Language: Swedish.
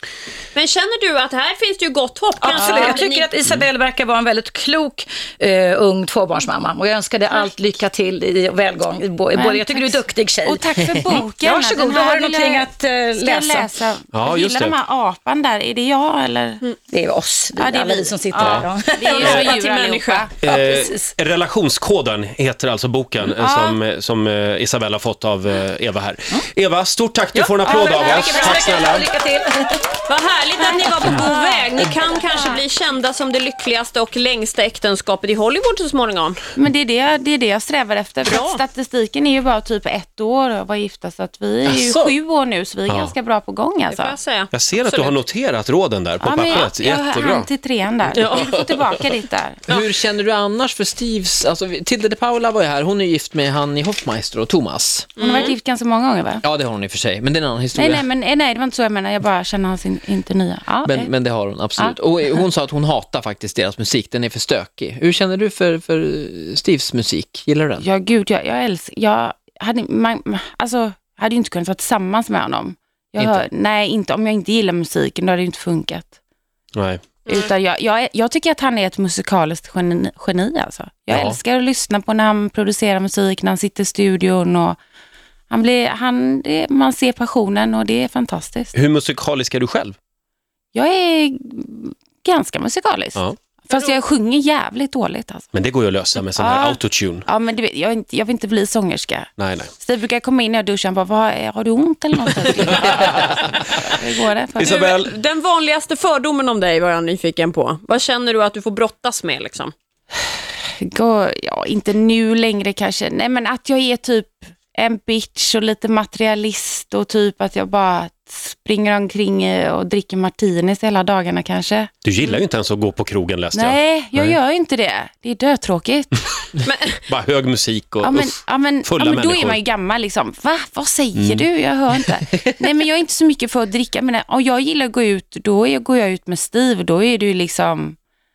Men känner du att här finns det ju gott hopp? Absolut. Kanske Alltså, Jag tycker ni- att Isabelle verkar vara en väldigt klok eh, ung tvåbarnsmamma och jag önskar dig allt lycka till i och välgång. I bo- i både, jag tycker du är en duktig tjej. Och tack för boken. Varsågod, Den då här har du vill någonting jag- att eh, Ska jag läsa. läsa? Ja, jag just gillar den det. här apan där. Är det jag eller? Det är oss, vi, Ja, det är alla vi. Mm. vi som sitter Ja. här. Ja. Vi är ju Apa så till djur allihopa. människa. Ja, Eh, precis. relationskoden heter alltså boken eh, som, eh, som eh, Isabella har fått av eh, Eva här. Eva, stort tack. Du får en applåd Ja, av mycket oss. bra. Tack snälla. Lycka till. Vad härligt att ni var på god väg. Ni kan kanske bli kända som det lyckligaste och längsta äktenskapet i Hollywood så småningom. Men det är det, jag- det är det jag strävar efter. För Bra. att statistiken är ju bara typ ett år att vara gifta, så att vi är ju Asså? sju år nu, så vi är ganska bra på gång Det alltså. får jag säga. Jag ser att du har noterat råden där på Ja, men jag, pappret. jag Jättebra. hann till trean där. Ja. Du får tillbaka ditt där. Hur känner du annars för Steves, alltså Tilde de Paula var ju här, hon är gift med han i Hoffmeister och Thomas. Hon har varit Mm. gift ganska många gånger va? Ja, det har hon i och för sig, men det är en annan historia. Nej, nej, men, eh, nej, det var inte så jag menade. Jag bara känner hans in, inte nya. Ja, Men, eh. men det har hon absolut. Och hon sa att hon hatar faktiskt deras musik, den är för stökig. Hur känner du för, för Steves musik? Gillar du den? Ja, gud, jag, jag älskar... Jag hade, man, alltså, hade ju inte kunnat vara tillsammans med honom. Jag Inte? hör, nej, inte om jag inte gillar musiken, då hade det ju inte funkat. Nej. Utan jag, jag, jag tycker att han är ett musikaliskt geni, geni alltså. Jag Ja. älskar att lyssna på när han producerar musik, när han sitter i studion och han blir, han, det, man ser passionen och det är fantastiskt. Hur musikalisk är du själv? Jag är ganska musikalisk. Ja. Fast jag sjunger jävligt dåligt alltså. Men det går ju att lösa med sån här Ja. autotune. Ja, men du vet, jag, är inte, jag vill inte bli sångerska. Nej, nej. Steve brukar komma in när jag duschar och bara, Vad, är- har du ont eller något? Hur går det? Isabel- Isabel. Den vanligaste fördomen om dig var jag nyfiken på. Vad känner du att du får brottas med liksom? gå, ja, inte nu längre kanske, nej men att jag är typ en bitch och lite materialist och typ att jag bara springer omkring eh, och dricker martinis hela dagarna kanske. Du gillar ju inte ens att gå på krogen läste jag. Nej, jag gör ju inte det. Det är dötråkigt. Bara hög musik och Ja, men, alltså, uff. ja, men, ja, Fulla men då är människor. Mm. man ju gammal liksom. Va? Vad säger du? Jag hör inte. Nej, men jag är inte så mycket för att dricka. Men eh, om jag gillar att gå ut, då är, går jag ut med Steve. Då är det ju liksom,